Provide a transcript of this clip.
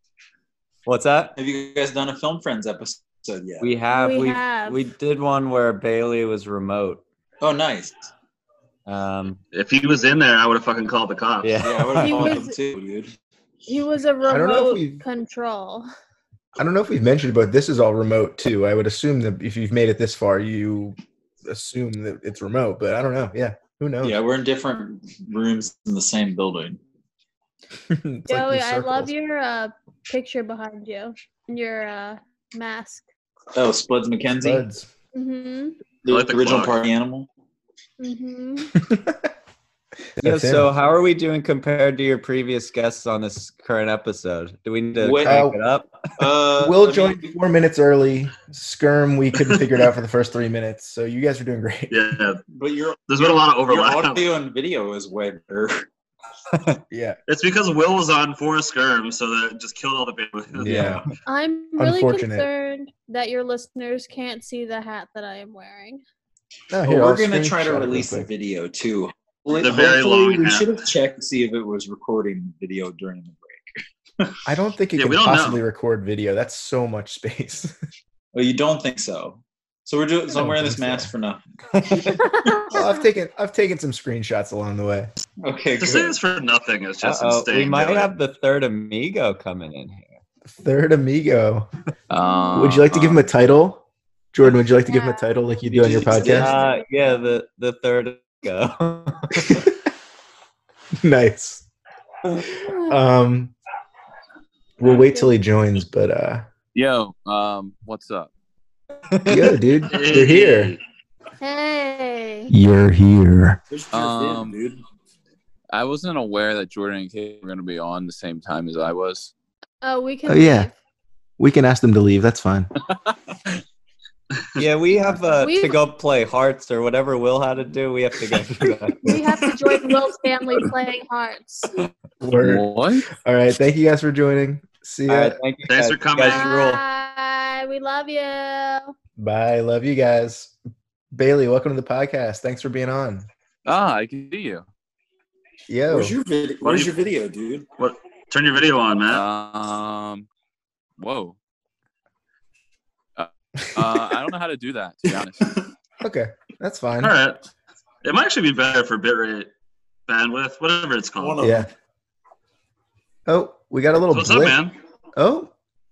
What's that? Have you guys done a Film Friends episode yet? We have We we have. we did one where Bailey was remote. oh, nice. Um, If he was in there, I would have fucking called the cops. yeah. Yeah, I would have He called was- them too, dude. He was a know if remote we've- control. I don't know if we've mentioned, but this is all remote too. I would assume that if you've made it this far, you assume that it's remote. But I don't know. Yeah, who knows? Yeah, we're in different rooms in the same building. It's like Joey, these I love circles. your uh, picture behind you and your uh, mask. Oh, Spuds McKenzie, Buds. Mm-hmm. the I like the original clock. party animal. Mm-hmm. Yeah, That's him. so how are we doing compared to your previous guests on this current episode? Do we need to Wait- crank Uh, it up? Uh, Will I joined mean, four minutes early. Skirm, we couldn't figure it out for the first three minutes. So you guys are doing great. Yeah, but your there's been a lot of your overlap. audio and video is way better. Yeah. It's because Will was on for a skirm, so that just killed all the bandwidth. Yeah. I'm really Unfortunate. concerned that your listeners can't see the hat that I am wearing. No, But here, I'll we're gonna try screenshot it to real release the quick. video too. The Hopefully, very long We app. should have checked to see if it was recording video during the break. I don't think it Yeah, can we don't possibly know. record video. That's so much space. Oh, you don't think so? So we're doing. So I'm don't wearing this think so. mask for nothing. Well, I've taken I've taken some screenshots along the way. Okay, To say good. this for nothing is just Uh-oh, insane. we might dude. have the third amigo coming in here. Third amigo. Um, would you like to give him a title? Jordan, would you like to give him a Yeah. title like you do on your podcast? Uh, yeah, the the third amigo. nice. Um we'll wait till he joins, but uh Yo, um, what's up? yo, dude, you're here. hey. You're here. There's your Um, vid, dude. I wasn't aware that Jordan and Kate were going to be on the same time as I was. Oh, we can. Oh, yeah. leave. We can ask them to leave. That's fine. yeah, we have uh, We've- to go play hearts or whatever Will had to do. We have to go do We that. have to join Will's family playing hearts. Word. What? All right. Thank you guys for joining. See ya. All right, thank you Thanks guys. for coming. You guys rule. Bye. We love you. Bye. Love you guys. Bailey, welcome to the podcast. Thanks for being on. Ah, I can see you. Yo. Where's your vid- What Where's do your video, dude? Turn your video on, Matt. Um, whoa. Uh, uh, I don't know how to do that. To be honest, okay. That's fine. All right. It might actually be better for bitrate bandwidth, whatever it's called. One of- Yeah. Oh, we got a So little what's blip. up, man? Oh.